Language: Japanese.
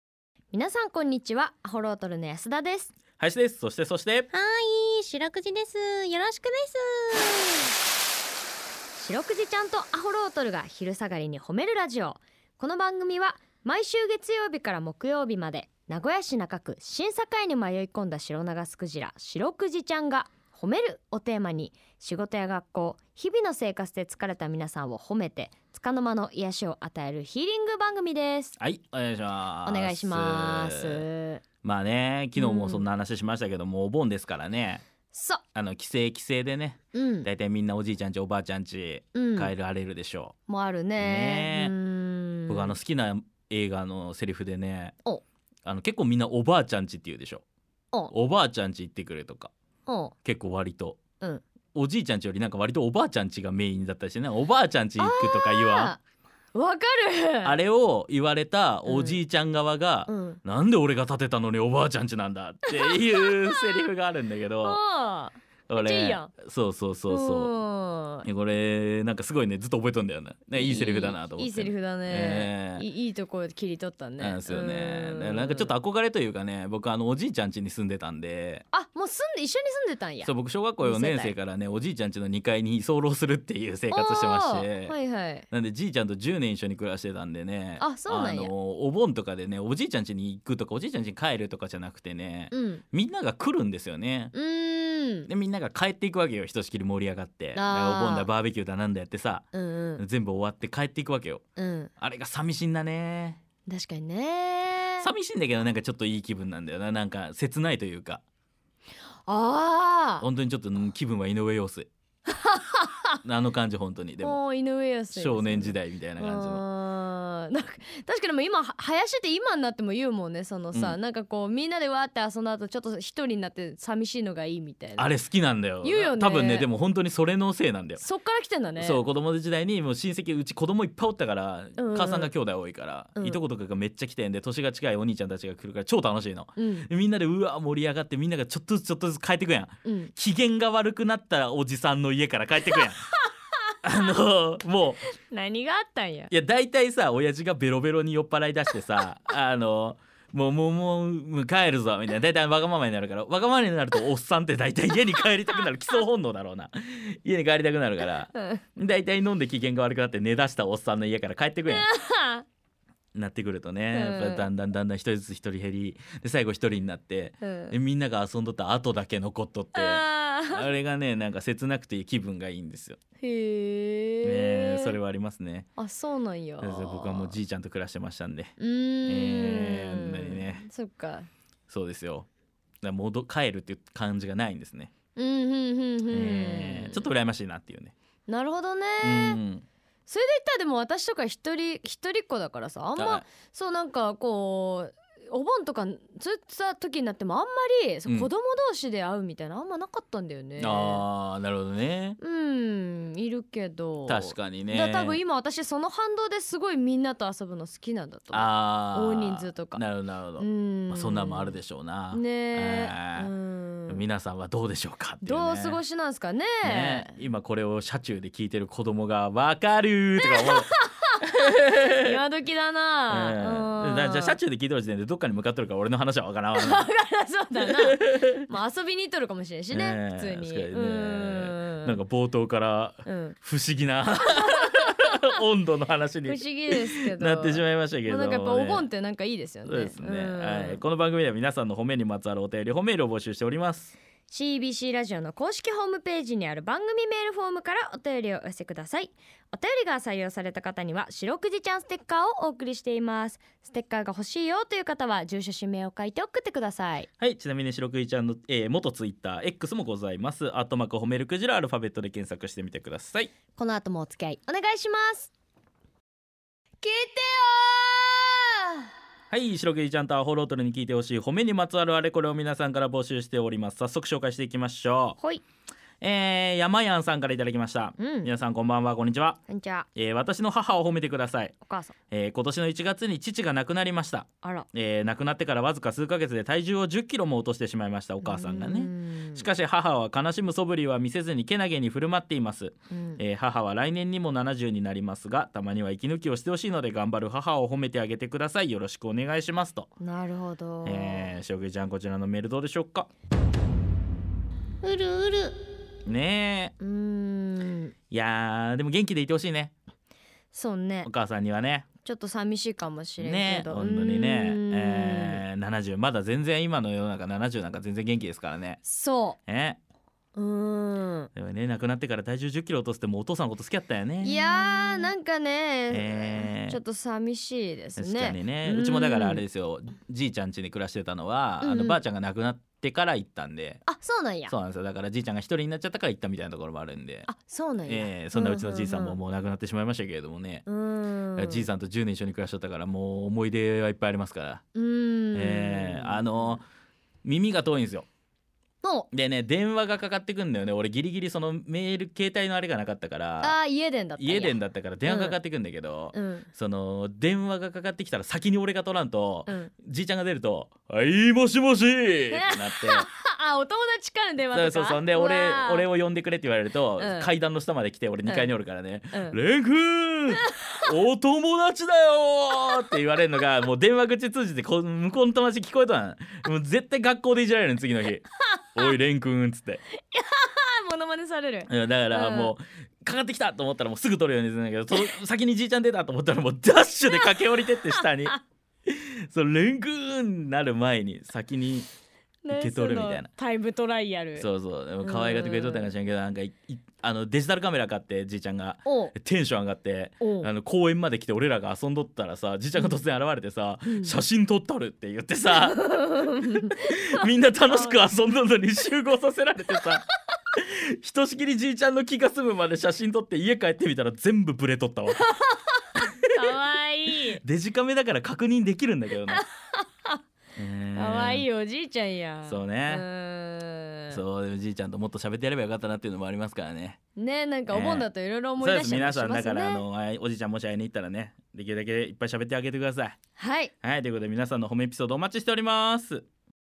皆さんこんにちはアホロートルの安田です林ですそしてそしてはい白くじですよろしくです白くじちゃんとアホロートルが昼下がりに褒めるラジオこの番組は毎週月曜日から木曜日まで名古屋市中区審査会に迷い込んだ白長スクジラ白くじちゃんが褒めるをテーマに仕事や学校日々の生活で疲れた皆さんを褒めて束の間の癒しを与えるヒーリング番組ですはいお願いしますお願いしますまあね昨日もそんな話しましたけども、うお盆ですからねそあの帰省帰省でねううんだいたいみんなおじいちゃんちおばあちゃんちうん帰る荒れるでしょもあるねねえうんう、僕あの好きな映画のセリフでねおあの結構みんなおばあちゃんちって言うでしょおおばあちゃんち行ってくれとかお結構割と、うんおじいちゃんちよりなんか割とおばあちゃんちがメインだったりしてねおばあちゃんち行くとか言わんあわかるあれを言われたおじいちゃん側が、うんなんで俺が建てたのにおばあちゃんちなんだっていうセリフがあるんだ けどあめっこちゃいいれやんそうそうそうそうそこれなんかすごいねずっと覚えとんだよねねいいセリフだなとい思っていセリフだねえ、えいいいいとこ切り取ったねなんですよねうんだからなんかちょっと憧れというかね僕あのおじいちゃん家に住んでたんであもう住んで一緒に住んでたんやそう僕小学校4年生からねおじいちゃん家の2階に居候するっていう生活してましおてーはいはいなんでじいちゃんと10年一緒に暮らしてたんでねあそうなんやあのお盆とかでねおじいちゃん家に行くとかおじいちゃん家に帰るとかじゃなくてね、うんみんなが来るんですよね。うーんでみんなが帰っていくわけよひとしきり盛り上がってだからお盆だバーベキューだなんだやってさうん全部終わって帰っていくわけようんうんあれが寂しいんだね確かにね寂しいんだけどなんかちょっといい気分なんだよななんか切ないというかああ本当にちょっとうん気分は井上陽水 あの感じ本当にでももう井上陽水少年時代代みたいな感じのなん か確かにもう今は林って今になっても言うもんねそのさ、うんなんかこうみんなでわーって遊んだ後ちょっと一人になって寂しいのがいいみたいなあれ好きなんだよ言うよね多分ねでも本当にそれのせいなんだよそっから来てんだねそう子供の時代にもう親戚うち子供いっぱいおったから、うんうん母さんが兄弟多いから、うんいとことかがめっちゃ来てんで年が近いお兄ちゃんたちが来るから超楽しいのう、んでみんなでうわ盛り上がってみんながちょっとずつちょっとずつ帰ってくやんうん、機嫌が悪くなったらおじさんの家から帰ってくや んあのもう何があったんやいや大体さ親父がベロベロに酔っ払い出し てさあのもうもうもうもう帰るぞみたいな大体わがままになるからわがままになるとおっさんって大体家に帰りた くなる基礎本能だろうな家に帰りたくなるからうん大体飲んで機嫌が悪くなって寝だしたおっさんの家から帰ってくやんなってくるとね、うんやっぱだんだんだんだん一人ずつ一人減りで最後一人になってうんでみんなが遊んどった後だけ残っとってああーれがねなんか切なくて気分がいいんですよ、ねへええ、それはありますねあそうなんやそうそう僕はもうじいちゃんと暮らしてましたんでうーん、えーあんなにねそっかそうですよ。だから戻帰るっていう感じがないんですね、うんうんうんうん、えーちょっと羨ましいなっていうね。なるほどね、うんそれで言ったらでも私とか一人一人っ子だからさあんまあそうなんかこうお盆とかそういった時になってもあんまりそううん子供同士で会うみたいなあんまなかったんだよね、あーなるほどね。うんいるけど確かにね。だから多分今私その反動ですごいみんなと遊ぶの好きなんだと思あー大人数とかなるほどなるほど。ううん、まあ、そんなんもあるでしょうな。ねえあ、うーん、皆さんはどうでしょうかっていう、ね。どう過ごしなんですかねね今これを車中で聞いてる子供がわかるーとか思う。今時だな、う うんん、だからじゃあ車中で聞いてる時点でどっかに向かっとるから俺の話はわからんわ な。そうだなまあ遊びに行っとるかもしれんしねねえ普通に確かにねうんなんか冒頭からうん、不思 議な温度の話不思に議ですけどなってしまいましたけれもどうも、なね、んかやっぱお盆ってなんかいいですよねそうですね、んはい、この番組では皆さんの褒めにまつわるお便り褒めるを募集しております CBC ラジオの公式ホームページにある番組メールフォームからお便りをお寄せくださいお便りが採用された方には白くじちゃんステッカーをお送りしていますステッカーが欲しいよという方は住所氏名を書いて送ってくださいはいちなみに白くいちゃんの、えー、元ツイッター X もございますアットマーク褒めるクジラアルファベットで検索してみてくださいこの後もお付き合いお願いします聞いてよはい白くいちゃんとアホロートルに聞いてほしい褒めにまつわるあれこれを皆さんから募集しております早速紹介していきましょうーはいえー、山やんさんからいただきました、うん皆さんこんばんはこんにちは、こんにちはえー、私の母を褒めてください、お母さんえー、今年の1月に父が亡くなりました、あらえー、亡くなってからわずか数ヶ月で体重を1 0キロも落としてしまいましたおお母さんがねしかし、し母は悲しむ素振りは見せずにけなげに振る舞っています、うんえー母は来年にも70になりますがたまには息抜きをしてほしいので頑張る母を褒めてあげてくださいよろしくお願いしますとなるほど、えー、しょぐいちゃんこちらのメールどうでしょうかうるうるねうえーんいやーでも元気でいてほしいねそうねお母さんにはねちょっと寂しいかもしれんねけえど、本当にねうーんえー、70まだ全然今の世の中70なんか全然元気ですからねそえううーんでもね亡くなってから体重1 0キロ落とすってもうお父さんのこと好きだったよねいやーなんかえね、ーちょっと寂しいです確ねかにねうんうちもだからあれですよじいちゃん家に暮らしてたのは、うんうんあのばあちゃんが亡くなってから行ったんであそうなんやそうなんですよだからじいちゃんが一人になっちゃったから行ったみたいなところもあるんで、あそうなんや、えーそんなうちのじいさんもうもう亡くなってしまいましたけれどもね、うーんじいさんと10年一緒に暮らしとったからもう思い出はいっぱいありますから、うーんえーあの耳が遠いんですよのでね電話がかかってくんだよね俺ギリギリそのメール携帯のあれがなかったからあー家電だったんや家電だったから電話かかってくんだけど、うんその電話がかかってきたら先に俺が取らんと、うん、じいちゃんが出ると「はいもしもし!」ってなってあお友達からの電話とそうかそうそうで俺わー俺を呼んでくれって言われると、うん階段の下まで来て俺2階におるからねうん「レン君お友達だよ!」って言われる のがもう電話口通じてこう向こうの友達聞こえとんもう絶対学校でいじられるの次 の日「おいレン君」っつってモノマネされる。うんだからうんもう。かかってきたと思ったらもうすぐ取るようにするんだけどその先にじいちゃん出たと思ったらもうダッシュで駆け下りてっ て下にそうレン君になる前に先にね受け取るみたいなそのタイムトライアル。そうそうでも可愛がってくれとったんかしらんけどなんかいいあのデジタルカメラ買ってじいちゃんがおうテンション上がっておう あの公園まで来て俺らが遊んどったらさじいちゃんが突然現れてさう「ん写真撮ったる」って言っ てさみんな楽しく遊んだのに集合させられてさひとしきりじいちゃんの気が済むまで写真撮って家帰ってみたら全部ブレとったわ可愛い。デジカメだから確認できるんだけどね 可愛よいおじいちゃんや。そうねうーんそうでもじいちゃんともっと喋ってやればよかったなっていうのもありますからねねなんかお盆だといろいろ思いそう出でしすちゃ皆ったさんりしまだすからあね。のあいおじいちゃんもし会いに行ったらねできるだけいっぱい喋ってあげてくださいはいはいということで皆さんの褒めエピソードお待ちしております